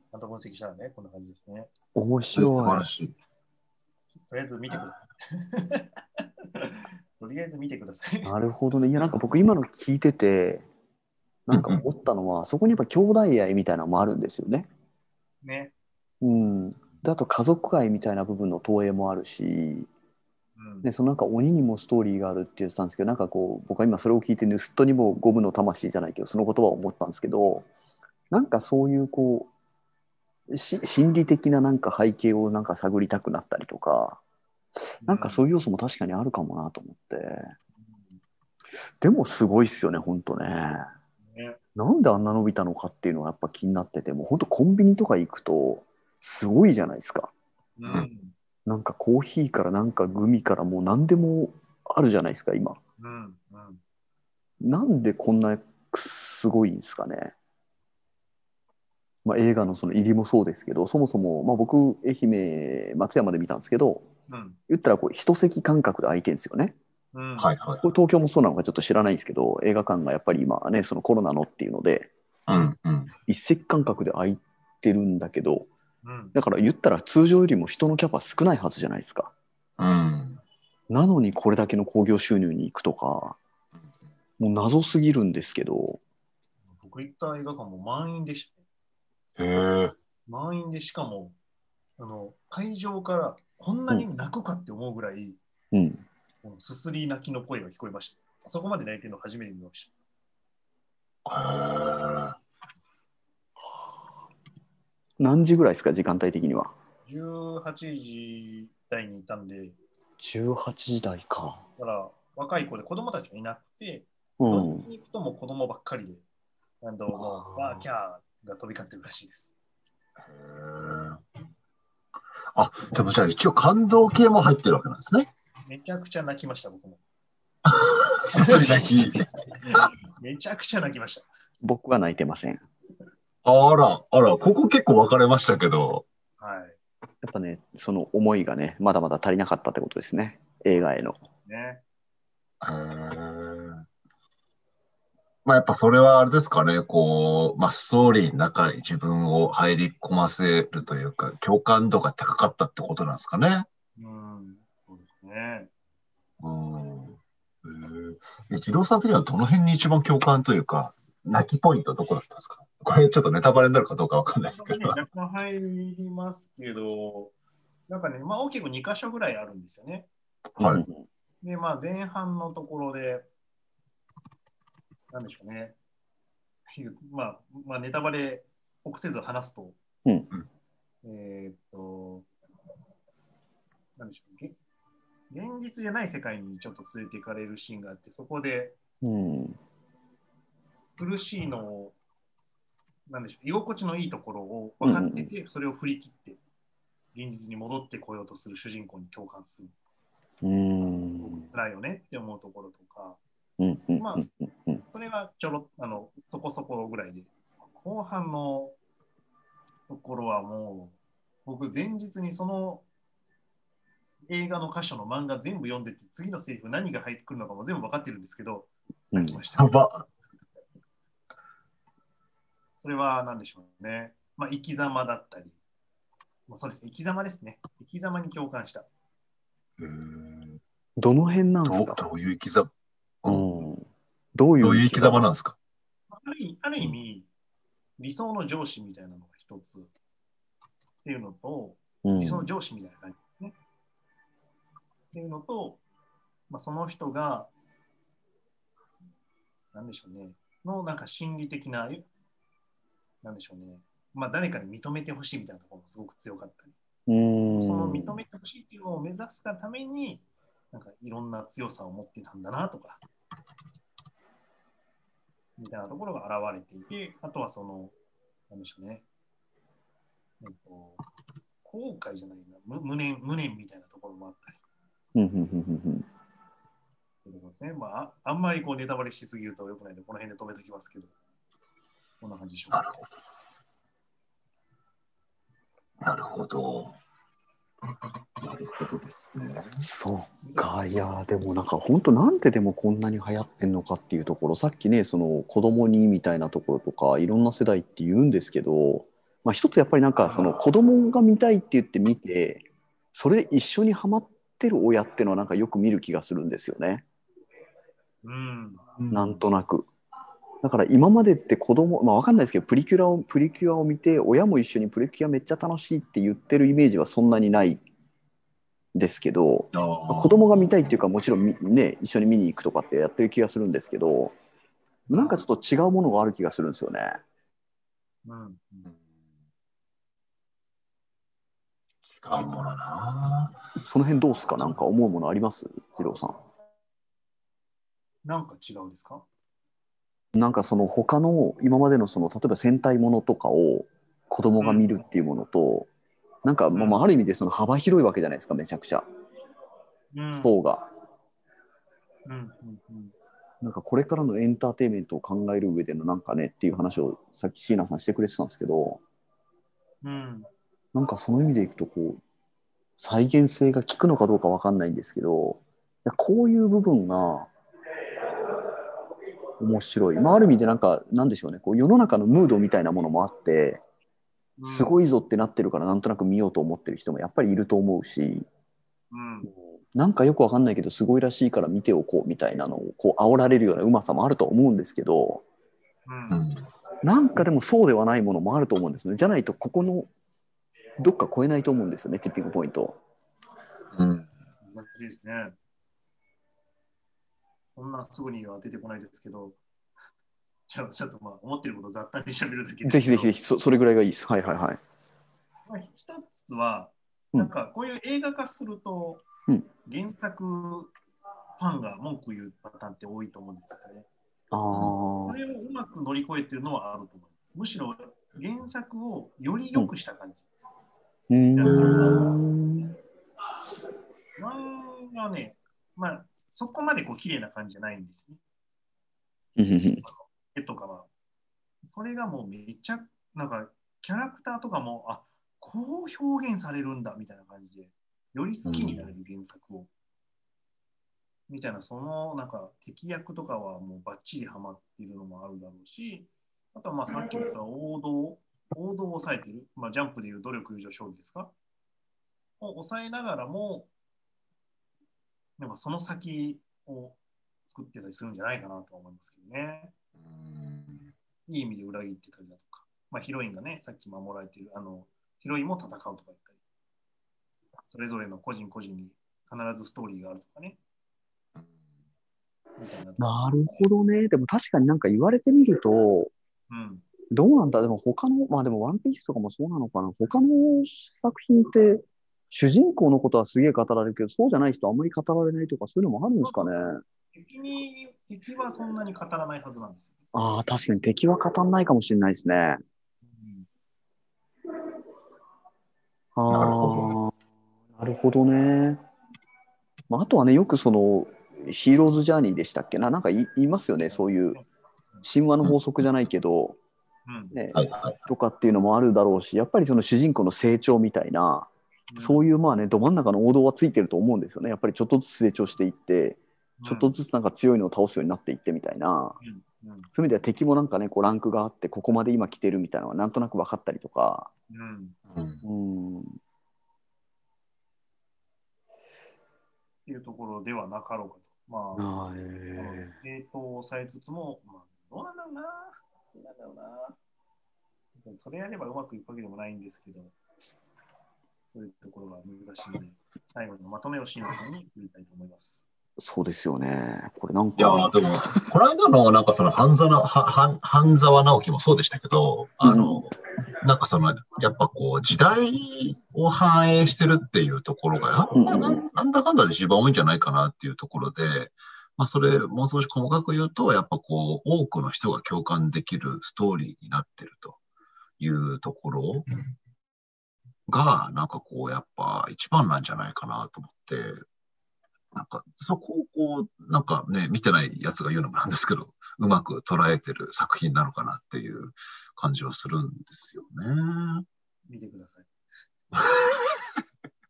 また分析したらね、こんな感じですね。面白い。素晴らしい。とりあえず見てください。とりあえず見てください。なるほどね。いや、なんか僕今の聞いてて、なんか思ったのは、そこにやっぱ兄弟愛みたいなのもあるんですよね。ね。うん。であと家族愛みたいな部分の投影もあるし、でそのなんか鬼にもストーリーがあるって言ってたんですけどなんかこう僕は今それを聞いて盗人にも五分の魂じゃないけどその言葉を思ったんですけどなんかそういうこう心理的ななんか背景をなんか探りたくなったりとかなんかそういう要素も確かにあるかもなと思って。でもすごいっすよねほんとね。なんであんな伸びたのかっていうのはやっぱ気になってても本当コンビニとか行くとすごいじゃないですか。うんなんかコーヒーからなんかグミからもう何でもあるじゃないですか今、うんうん、なんでこんなすごいんですかね、まあ、映画のその入りもそうですけどそもそも、まあ、僕愛媛松山で見たんですけど、うん、言ったらこう一席間隔で空いてるんですよね、うん。はいはい、これ東京もそうなのかちょっと知らないんですけど映画館がやっぱり今ねそのコロナのっていうので、うんうん、一席間隔で空いてるんだけどうん、だから言ったら通常よりも人のキャパ少ないはずじゃないですか。うん、なのにこれだけの興行収入に行くとか、もう謎すぎるんですけど。僕行った映画館も満員でした。へ満員でしかも、あの会場からこんなに泣くかって思うぐらい、うん、すすり泣きの声が聞こえました。そこまで泣いてるの初めて見ました。何時ぐらいですか、時間帯的には？18時台にいたんで。18時台か。だから若い子で子供たちもいなくて、うん、に行くとも子供ばっかりで、なんともう、ワーキャーが飛び交ってるらしいです。あ、でもじゃあ一応感動系も入ってるわけなんですね。めちゃくちゃ泣きました、僕も。泣き。めちゃくちゃ泣きました。僕は泣いてません。あら、あら、ここ結構分かれましたけど。はい。やっぱね、その思いがね、まだまだ足りなかったってことですね。映画への。ね。へまあやっぱそれはあれですかね、こう、まあストーリーの中に自分を入り込ませるというか、共感度が高かったってことなんですかね。うん、そうですね。うん。えー、一郎さん的にはどの辺に一番共感というか、泣きポイントどこだったんですか？これちょっとネタバレになるかどうかわかんないですけど。若干入りますけど、なんかね、まあ大きく2箇所ぐらいあるんですよね。はい。で、まあ、前半のところで、なんでしょうね。まあ、まあ、ネタバレ臆せず話すと、うん、えっと、なんでしょうね。現実じゃない世界にちょっと連れて行かれるシーンがあって、そこで、苦しいのを、なんでしょう、居心地のいいところを分かってて、それを振り切って、現実に戻ってこようとする主人公に共感する。うん。辛いよねって思うところとか、うんうん、まあ、それがちょろあのそこそこぐらいで、後半のところはもう、僕、前日にその映画の箇所の漫画全部読んでて、次のセリフ何が入ってくるのかも全部分かってるんですけど、泣きました。それは何でしょうね。まあ、生き様だったり、まあ、そうですね、生き様ですね。生き様に共感した。どの辺なんですか？どういう生き様、うん、どういう生き様なんですか？あるある意味、理想の上司みたいなのが一つ。っていうのと、理想の上司みたいな感じですね。っていうのと、まあ、その人が、なんでしょうね、のなんか心理的な、なんでしょうね、まあ、誰かに認めてほしいみたいなところがすごく強かったり。その認めてほしいっていうのを目指すがために、なんかいろんな強さを持ってたんだなとか、みたいなところが現れていて、あとはその、なんでしょうね、えっと、後悔じゃないな、無念、無念みたいなところもあったり。ですね。まあ、あんまりこうネタバレしすぎるとよくないので、この辺で止めておきますけど、そんな感じでしょうか。なるほど。なるほどですね。そっか、いや、でもなんか本当なんででもこんなに流行ってんのかっていうところ、さっきね、その子供にみたいなところとか、いろんな世代って言うんですけど、まあ一つやっぱりなんかその子供が見たいって言って見て、それ一緒にハマってる親っていうのはなんかよく見る気がするんですよね。うん。なんとなく。だから今までって子供まあ分かんないですけどプリキュアをプリキュアを見て親も一緒にプリキュアめっちゃ楽しいって言ってるイメージはそんなにないですけど子供が見たいっていうかもちろんね一緒に見に行くとかってやってる気がするんですけどなんかちょっと違うものがある気がするんですよね。うん、違うものなその辺どうすかなん。か思うものあります次郎さん。なん。か違うん。ですかなんかその他の今までのその例えば戦隊ものとかを子供が見るっていうものと、うん、なん。かまあある意味でその幅広いわけじゃないですかめちゃくちゃ、うん、層が、うんうんうん、なんかこれからのエンターテインメントを考える上でのなんかねっていう話をさっき椎名さんしてくれてたんですけど、うん、なんかその意味でいくとこう再現性が効くのかどうか分かんないんですけどこういう部分が面白い。まあ、ある意味でなんか、なんでしょうね、こう世の中のムードみたいなものもあって、すごいぞってなってるから、なんとなく見ようと思ってる人もやっぱりいると思うし、うん、なんかよくわかんないけど、すごいらしいから見ておこうみたいなのを、こう、煽られるようなうまさもあると思うんですけど、うん、なんかでもそうではないものもあると思うんですね。じゃないと、ここのどっか超えないと思うんですよね、ティッピングポイント。うん。いいですね。そんなすぐには出てこないですけど、じゃあちょっとまあ思ってることを雑多にしゃべるだけぜひぜひぜひそ、それぐらいがいいです。はいはいはい。まあ、一つは、なんかこういう映画化すると、うん、原作ファンが文句言うパターンって多いと思うんですよね。あそれをうまく乗り越えてるのはあると思います。むしろ原作をより良くした感じ。うん。漫画ね、まあ、そこまでこう綺麗な感じじゃないんですよね。絵とかは。それがもうめっちゃ、なんかキャラクターとかも、あこう表現されるんだみたいな感じで、より好きになれる原作を。うん、みたいな、そのなんか敵役とかはもうバッチリハマっているのもあるだろうし、あとはまあさっき言った王道、王道を抑えている、まあ、ジャンプでいう努力友情勝利ですか？を抑えながらも、なんかその先を作ってたりするんじゃないかなと思いますけどね。いい意味で裏切ってたりだとか、まあ、ヒロインがね、さっき守られている、あの、ヒロインも戦うとか言ったり、それぞれの個人個人に必ずストーリーがあるとかね、なるほどね。でも確かになんか言われてみると、うん、どうなんだ？でも他の、まあでもワンピースとかもそうなのかな？他の作品って、主人公のことはすげえ語られるけど、そうじゃない人あんまり語られないとか、そういうのもあるんですかね。敵に敵はそんなに語らないはずなんですよ。ああ、確かに敵は語らないかもしれないですね。うん、ああ、なるほど。なるほどね。まあ、あとはね、よくその、ヒーローズジャーニーでしたっけな、なんか言いますよね、そういう神話の法則じゃないけど、ね、とかっていうのもあるだろうし、やっぱりその主人公の成長みたいな、そういうまあね、ど真ん中の王道はついてると思うんですよね。やっぱりちょっとずつ成長していって、ちょっとずつなんか強いのを倒すようになっていってみたいな、そういう意味では敵もなんかね、こうランクがあって、ここまで今来てるみたいなのはなんとなく分かったりとか。うん、うんっていうところではなかろうかと。まあ、あえー、正当を抑えつつも、まあ、どうなんだろうな。どうなんだろうな。それやればうまくいくわけでもないんですけど、そういうところが難しいので、最後のまとめを新さんに言いたいと思います。そうですよね。これなんか。いや、でも、この間の、なんかその半沢、半半沢直樹もそうでしたけど、あの、うん、なんかその、やっぱこう、時代を反映してるっていうところが、やっぱなんだかんだで一番多いんじゃないかなっていうところで、まあ、それ、もう少し細かく言うと、やっぱこう、多くの人が共感できるストーリーになってるというところが、なんかこう、やっぱ一番なんじゃないかなと思って、なんか、そこをこう、なんかね、見てないやつが言うのもなんですけど、うまく捉えてる作品なのかなっていう感じはするんですよね。見てください。